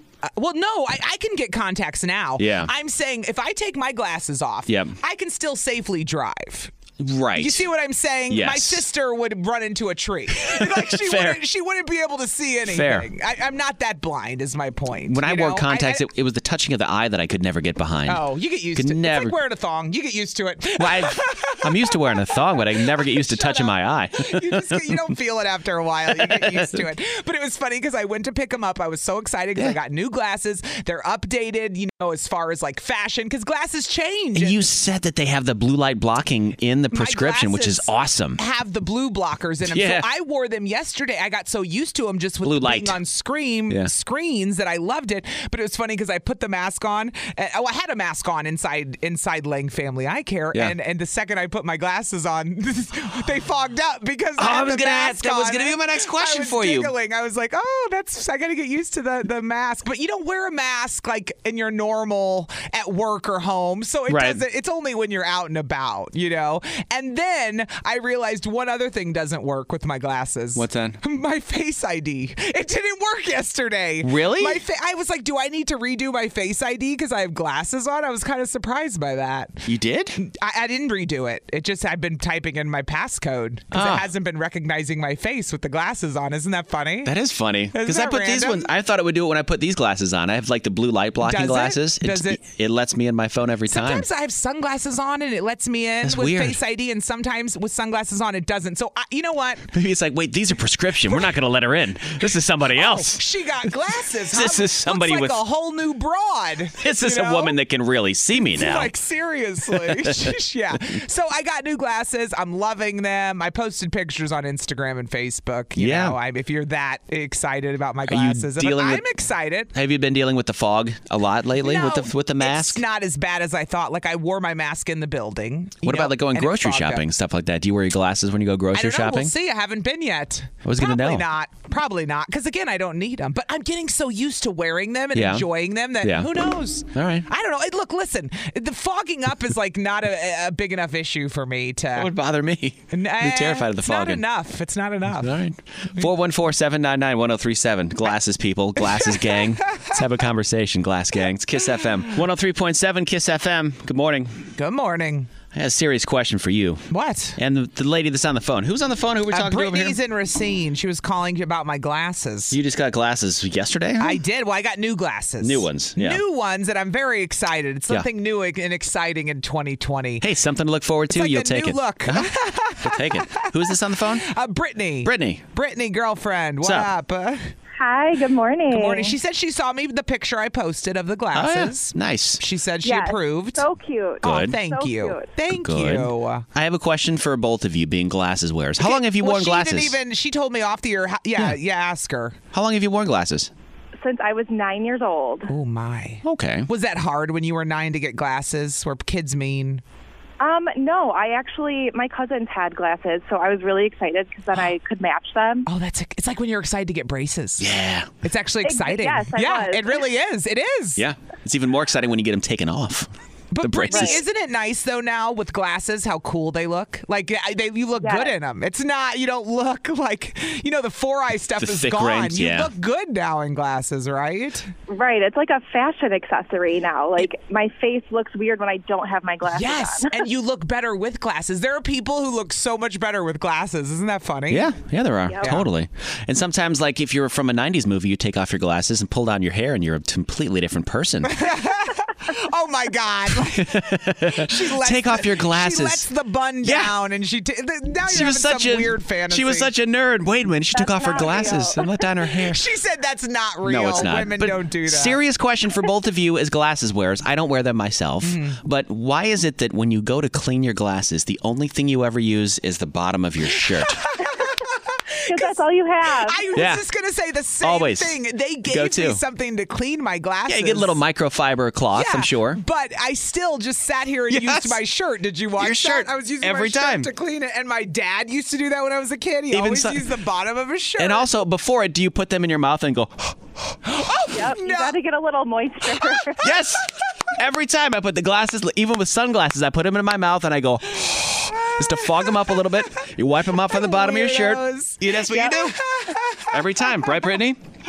well, no, I, I can get contacts now. Yeah. I'm saying if I take my glasses off, Yep. I can still safely drive. Right. You see what I'm saying? My Yes. sister would run into a tree. like she Fair. wouldn't she wouldn't be able to see Fair. anything. I, I'm not that blind is my point. When I you wore know? contacts, I- it, it was the touching of the eye that I could never get behind. Oh, you get used could to it. It's never- like wearing a thong. You get used to it. Well, I've, I'm used to wearing a thong, but I never get used to touching my eye. you just get, you don't feel it after a while. You get used to it. But it was funny because I went to pick them up. I was so excited because I got new glasses. They're updated, you know, as far as like fashion because glasses change. you said that they have the blue light blocking in the My prescription, which is glasses awesome. Have the blue blockers in them. Yeah. So I wore them yesterday. I got so used to them just with Blue them being light. on screen Yeah. screens that I loved it. But it was funny because I put the mask on. And, oh, I had a mask on inside inside Lang Family Eye Care, Yeah. and and the second I put my glasses on, they fogged up because Oh, I had was the gonna mask ask- that was on. gonna be my next question I was for you. giggling. I was like, oh, that's I got to get used to the the mask. But you don't wear a mask like in your normal at work or home, so it Right. doesn't it's only when you're out and about, you know? And then I realized one other thing doesn't work with my glasses. What's that? My face ID. It didn't work yesterday. Really? My fa- I was like, do I need to redo my face ID because I have glasses on? I was kind of surprised by that. You did? I, I didn't redo it. It just had been typing in my passcode because Ah. it hasn't been recognizing my face with the glasses on. Isn't that funny? That is funny. Because I that put these random? ones. I thought it would do it when I put these glasses on. I have like the blue light blocking Does it? glasses. Does it- it lets me in my phone every time. Sometimes I have sunglasses on and it lets me in That's with weird. Face ID, and sometimes with sunglasses on it doesn't. So I, you know what? Maybe it's like, wait, these are prescription. We're not going to let her in. This is somebody Oh, else. She got glasses. huh? Oh. This is somebody Looks like with- a whole new broad. This you is know? a woman that can really see me now. Like seriously, yeah. So I got new glasses. I'm loving them. I posted pictures on Instagram and Facebook. You Yeah. know, I'm, if you're that excited about my you glasses, I'm, dealing I'm with- excited. have you been dealing with the fog a lot lately with No, the with the mask? it's not as bad as I thought. Like I wore my mask in the building. you what know, about like going and it grocery fogged up. shopping stuff like that? Do you wear your glasses when you go I grocery don't know. shopping? We'll see. I haven't been yet. I was gonna Probably know. not. Probably not. Because again, I don't need them. But I'm getting so used to wearing them and Yeah. enjoying them that Yeah. who knows? All right. I don't know. It, look, listen. The fogging up is like not a, a big enough issue for me to. That would bother me. Nah, I'd be terrified of the it's fog. Not enough. It's not enough. All right. 414 799 1037. Glasses, people. Glasses, gang. Let's have a conversation, glass gang. It's Kiss FM. 103.7 Kiss FM. Good morning. Good morning. I got a serious question for you. What? And the, the lady that's on the phone. Who's on the phone? Who we're Uh, talking to over here? Brittany's in Racine. She was calling you about my glasses. You just got glasses yesterday? huh? I did. Well, I got new glasses. New ones, yeah. New ones, and I'm very excited. It's Yeah. something new and exciting in 2020. Hey, something to look forward to. like You'll a take new it. look. Uh-huh. You'll take it. Who is this on the phone? Oh, Uh, Brittany. Brittany. Brittany, girlfriend. What up? up? Uh, Hi, good morning. good morning. She said she saw me the picture I posted of the Oh, yeah. glasses. Nice. She said she Yes, approved. So cute. Good. Oh, thank So you. cute. Thank Good. you. I have a question for both of you being glasses wearers. How long have you well, worn she glasses? Didn't even, she told me off the air. ho- Yeah, yeah, ask her. How long have you worn glasses? Um, Since I was nine years old, Oh, my. Okay. Was that hard when you were nine to get glasses? Were kids mean? um, no, I actually my cousins had glasses, so I was really excited because then I could match them. Oh, that's it's like when you're excited to get braces. Yeah. It's actually Ex- exciting. yes, I yeah, was. it really is. It is. Yeah. It's even more exciting when you get them taken off. But the Brittany, braces. isn't it nice though now with glasses how cool they look? Like I- they, you look Yes. good in them. It's not you don't look like you know the four eye stuff The is thick gone. rings, you yeah. look good now in glasses, right? Right, it's like a fashion accessory now. Like my face looks weird when I don't have my glasses. Yes, on. and you look better with glasses. There are people who look so much better with glasses. Isn't that funny? Yeah, yeah, there are. Yeah. Totally. And sometimes, like, if you're from a 90s movie, you take off your glasses and pull down your hair, and you're a completely different person. Oh my God! she lets Take off your She glasses. lets the bun Yeah. down, and she t- now you're she was having such some a weird fantasy. She was such a nerd. Wait a minute. She took That's off her not real. glasses and let down her hair. She said that's not real. No, it's not. Women But don't do that. Serious question for both of you as glasses wearers. I don't wear them myself, Mm-hmm. but why is it that when you go to clean your glasses, the only thing you ever use is the bottom of your shirt? 'Cause that's all you have. I was Yeah. just gonna say the same Always. thing. They gave Go me to. something to clean my glasses. yeah, you get a little microfiber cloth, I'm Yeah, sure. But I still just sat here and Yes. used my shirt. Did you watch Your that? shirt, I was using my every shirt time. to clean it, and my dad used to do that when I was a kid. He Even always so- used the bottom of his shirt. And also, before it, do you put them in your mouth and go, Yep, you No. got to get a little moisture. yes? Every time I put the glasses, even with sunglasses, I put them in my mouth and I go, just to fog them up a little bit. You wipe them off on the bottom of your shirt. Weirdos. Yeah, that's what you do. Every time, right, Brittany?